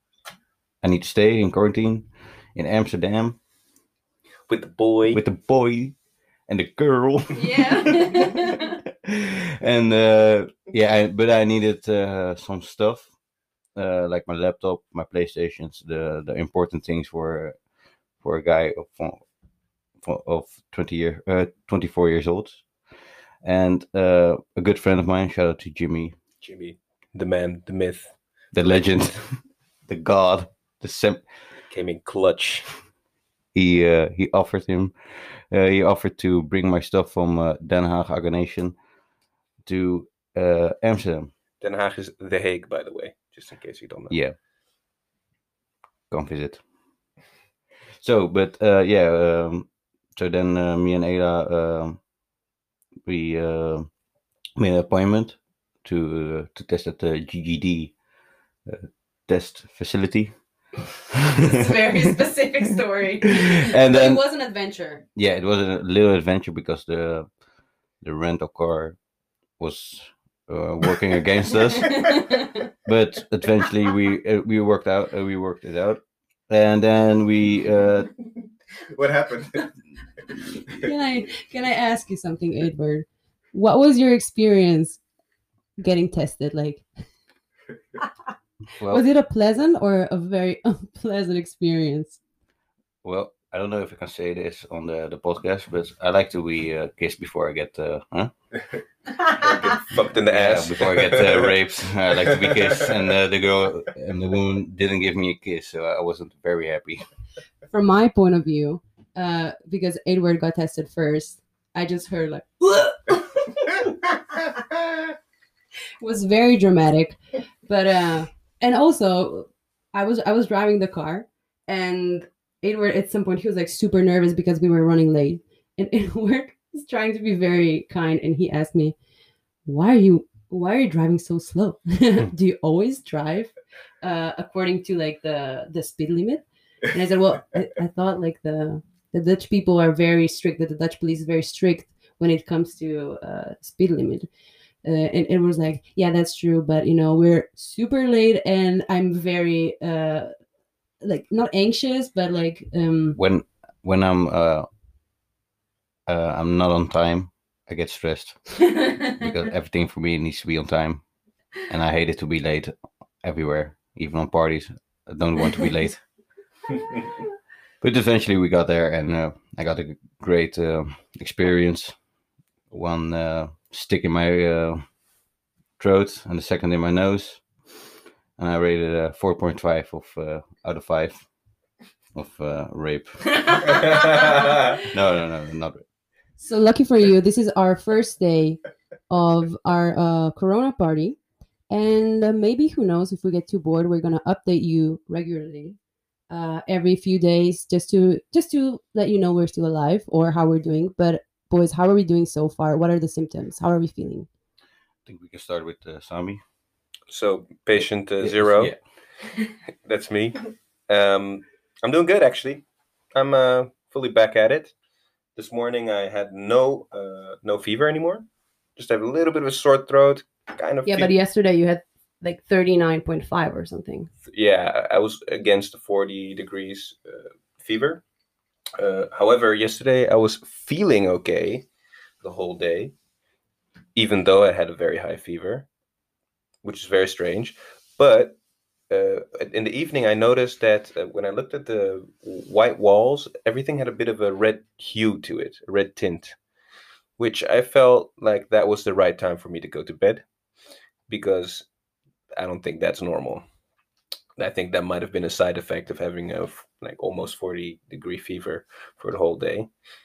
I need to stay in quarantine in Amsterdam with the boy. with the boy and the girl. yeah. and uh, yeah, I, but I needed uh, some stuff uh, like my laptop, my PlayStations, the the important things for for a guy of fo- fo- of twenty year uh, twenty four years old, and uh, a good friend of mine. Shout out to Jimmy, Jimmy, the man, the myth, the legend, the god, the sem- came in clutch. he uh, he offered him uh, he offered to bring my stuff from uh, Den Haag Organization to uh, Amsterdam. Den Haag is The Hague, by the way, just in case you don't know. Yeah. Come visit. So, but uh, yeah, um, so then uh, me and Ada, um, we uh, made an appointment to uh, to test at the GGD uh, test facility. It's a very specific story. and But then it was an adventure. yeah, it was a little adventure because the the rental car was uh, working against us. But eventually we uh, we worked out uh, we worked it out, and then we uh, what happened? can I can I ask you something, Edward? What was your experience getting tested like? well, Was it a pleasant or a very unpleasant experience? well I don't know if I can say this on the the podcast, but I like to be uh, kissed before I get uh, huh? Or get fucked in the Yeah, ass before I get uh, raped. I like to be kissed, and uh, the girl and the woman didn't give me a kiss, so I wasn't very happy. From my point of view, uh, because Edward got tested first, I just heard like it was very dramatic. But uh and also I was I was driving the car and Edward at some point he was like super nervous because we were running late. And Edward was trying to be very kind and he asked me, Why are you why are you driving so slow? Do you always drive uh according to like the the speed limit? And I said, Well, I, I thought like the the Dutch people are very strict, that the Dutch police is very strict when it comes to uh, speed limit. Uh, and it was like, yeah, that's true, but you know, we're super late, and I'm very uh, like not anxious, but like um, When when I'm uh, uh, I'm not on time, I get stressed. because everything for me needs to be on time, and I hate it to be late everywhere, even on parties. I don't want to be late. But eventually we got there, and uh, I got a g- great uh, experience. One uh, stick in my uh, throat, and the second in my nose, and I rated a four point five of uh, out of five of uh, rape. No, no, no, not rape. So lucky for you, this is our first day of our uh, Corona party, and uh, maybe who knows if we get too bored, we're gonna update you regularly, uh, every few days, just to just to let you know we're still alive or how we're doing. But boys, how are we doing so far? What are the symptoms? How are we feeling? I think we can start with uh, Sami. So patient uh, Yes, zero. yeah. That's me. Um, I'm doing good actually. I'm uh, fully back at it. This morning I had no uh, no fever anymore. Just have a little bit of a sore throat, kind of. Yeah, but fever. yesterday you had like 39.5 or something. yeah, I was against the 40 degrees uh, fever. Uh, however, yesterday I was feeling okay the whole day, even though I had a very high fever, which is very strange. But uh, in the evening, I noticed that uh, when I looked at the white walls, everything had a bit of a red hue to it, a red tint, which I felt like that was the right time for me to go to bed because I don't think that's normal. I think that might have been a side effect of having a f- like almost 40 degree fever for the whole day.